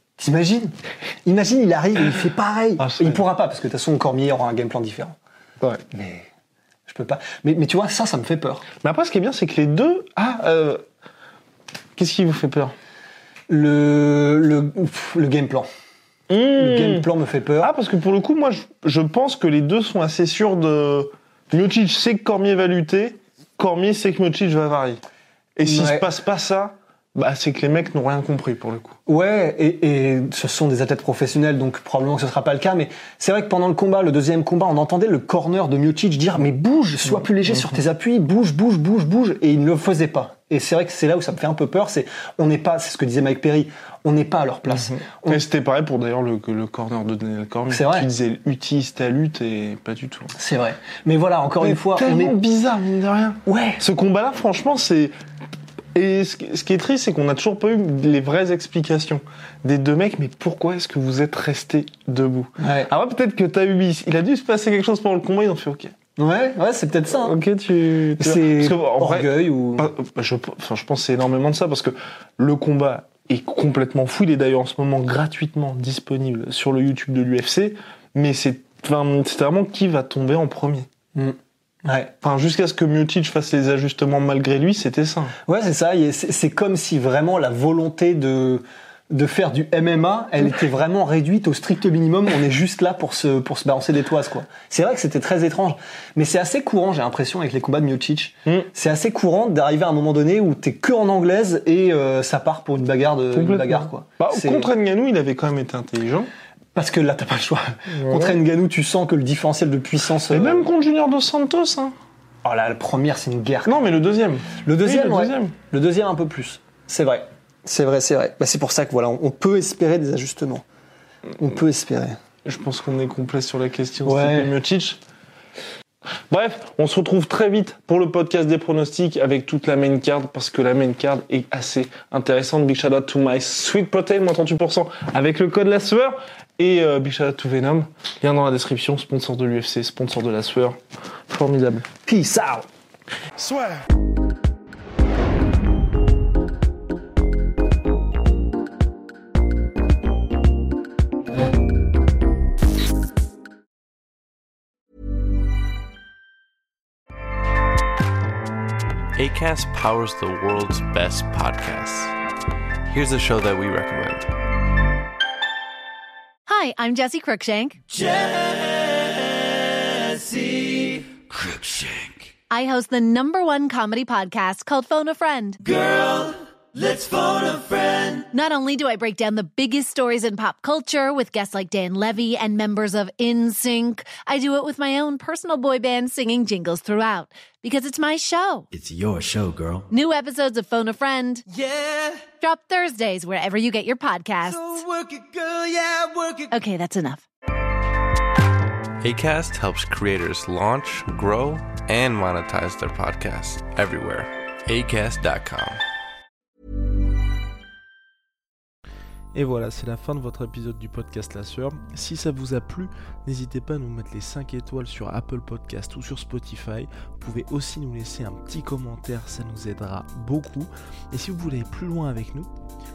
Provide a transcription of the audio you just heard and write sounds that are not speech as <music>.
t'imagines Imagine, il arrive et il fait pareil. Ah, il pourra pas, parce que de toute façon, Cormier aura un game plan différent. ouais. Mais je peux pas. Mais, mais tu vois, ça, ça me fait peur. Mais après, ce qui est bien, c'est que les deux. Ah, euh, qu'est-ce qui vous fait peur? Le, le, pff, le game plan. Le game plan me fait peur. Ah, parce que pour le coup, moi, je, je pense que les deux sont assez sûrs de. Miocic sait que Cormier va lutter, Cormier sait que Miocic va varier. Et s'il Ouais. se passe pas ça, bah, c'est que les mecs n'ont rien compris pour le coup. Ouais, et, et ce sont des athlètes professionnels, donc probablement que ce sera pas le cas. Mais c'est vrai que pendant le combat, le deuxième combat, on entendait le corner de Miocic dire mais bouge, sois plus léger sur tes appuis, bouge, bouge, bouge, bouge, et il ne le faisait pas. Et c'est vrai que c'est là où ça me fait un peu peur. C'est on n'est pas, c'est ce que disait Mike Perry, on n'est pas à leur place. On- Et c'était pareil pour d'ailleurs le, le corner de Daniel Cormier. C'est vrai. Qui disait utilise ta lutte et pas du tout. C'est vrai. Mais voilà, encore une fois, on tellement est. bizarre, mine de rien. Ouais. Ce combat-là, franchement, c'est. Et ce qui ce qui est triste, c'est qu'on n'a toujours pas eu les vraies explications des deux mecs. Mais pourquoi est-ce que vous êtes restés debout Ouais. Alors peut-être que Taubis, il a dû se passer quelque chose pendant le combat. Ils ont fait OK. Ouais, ouais, c'est peut-être ça. hein. Ok, tu. tu- C'est en vrai, orgueil ou. je, enfin, je pense c'est énormément de ça parce que le combat est complètement fou. Il est d'ailleurs en ce moment gratuitement disponible sur le YouTube de l'UFC. Mais c'est enfin, c'est vraiment qui va tomber en premier. Mm. Ouais. Enfin, jusqu'à ce que Miocic fasse les ajustements malgré lui, c'était ça. Ouais, c'est ça. C'est comme si vraiment la volonté de de faire du MMA, elle <laughs> était vraiment réduite au strict minimum. On est juste là pour se pour se balancer des toises, quoi. C'est vrai que c'était très étrange, mais c'est assez courant. J'ai l'impression avec les combats de Miocic, Mm. c'est assez courant d'arriver à un moment donné où t'es que en anglaise et euh, ça part pour une bagarre de une bagarre, quoi. Bah, contre Ngannou, il avait quand même été intelligent. Parce que là, t'as pas le choix. Contre Ngannou, tu sens que le différentiel de puissance. Et euh, même contre Junior Dos Santos. Hein. Oh là, la première, c'est une guerre. Non, mais le deuxième. Le deuxième, Oui, le ouais. deuxième. Le deuxième un peu plus. C'est vrai. C'est vrai, c'est vrai. Bah, c'est pour ça que voilà, on, peut espérer des ajustements. On peut espérer. Je pense qu'on est complet sur la question Ouais. Miocic. Bref, on se retrouve très vite pour le podcast des pronostics avec toute la main card parce que la main card est assez intéressante. Big shout out to my sweet protein, moins 38% avec le code la sueur. Et euh, big shout out to Venom, lien dans la description, sponsor de l'UFC, sponsor de la sueur. Formidable. Peace out. ACAST powers the world's best podcasts. Here's a show that we recommend. Hi, I'm Jesse Cruikshank. Jesse Cruikshank. I host the number one comedy podcast called Phone a Friend. Girl, let's phone a friend. Not only do I break down the biggest stories in pop culture with guests like Dan Levy and members of InSync, I do it with my own personal boy band singing jingles throughout because it's my show. It's your show, girl. New episodes of Phone a Friend Yeah. drop Thursdays wherever you get your podcasts. So work it, girl. Yeah, work it. Okay, that's enough. ACAST helps creators launch, grow, and monetize their podcasts everywhere. ACAST.com. Et voilà, c'est la fin de votre épisode du podcast La Sœur. Si ça vous a plu, n'hésitez pas à nous mettre les 5 étoiles sur Apple Podcast ou sur Spotify. Vous pouvez aussi nous laisser un petit commentaire, ça nous aidera beaucoup. Et si vous voulez aller plus loin avec nous,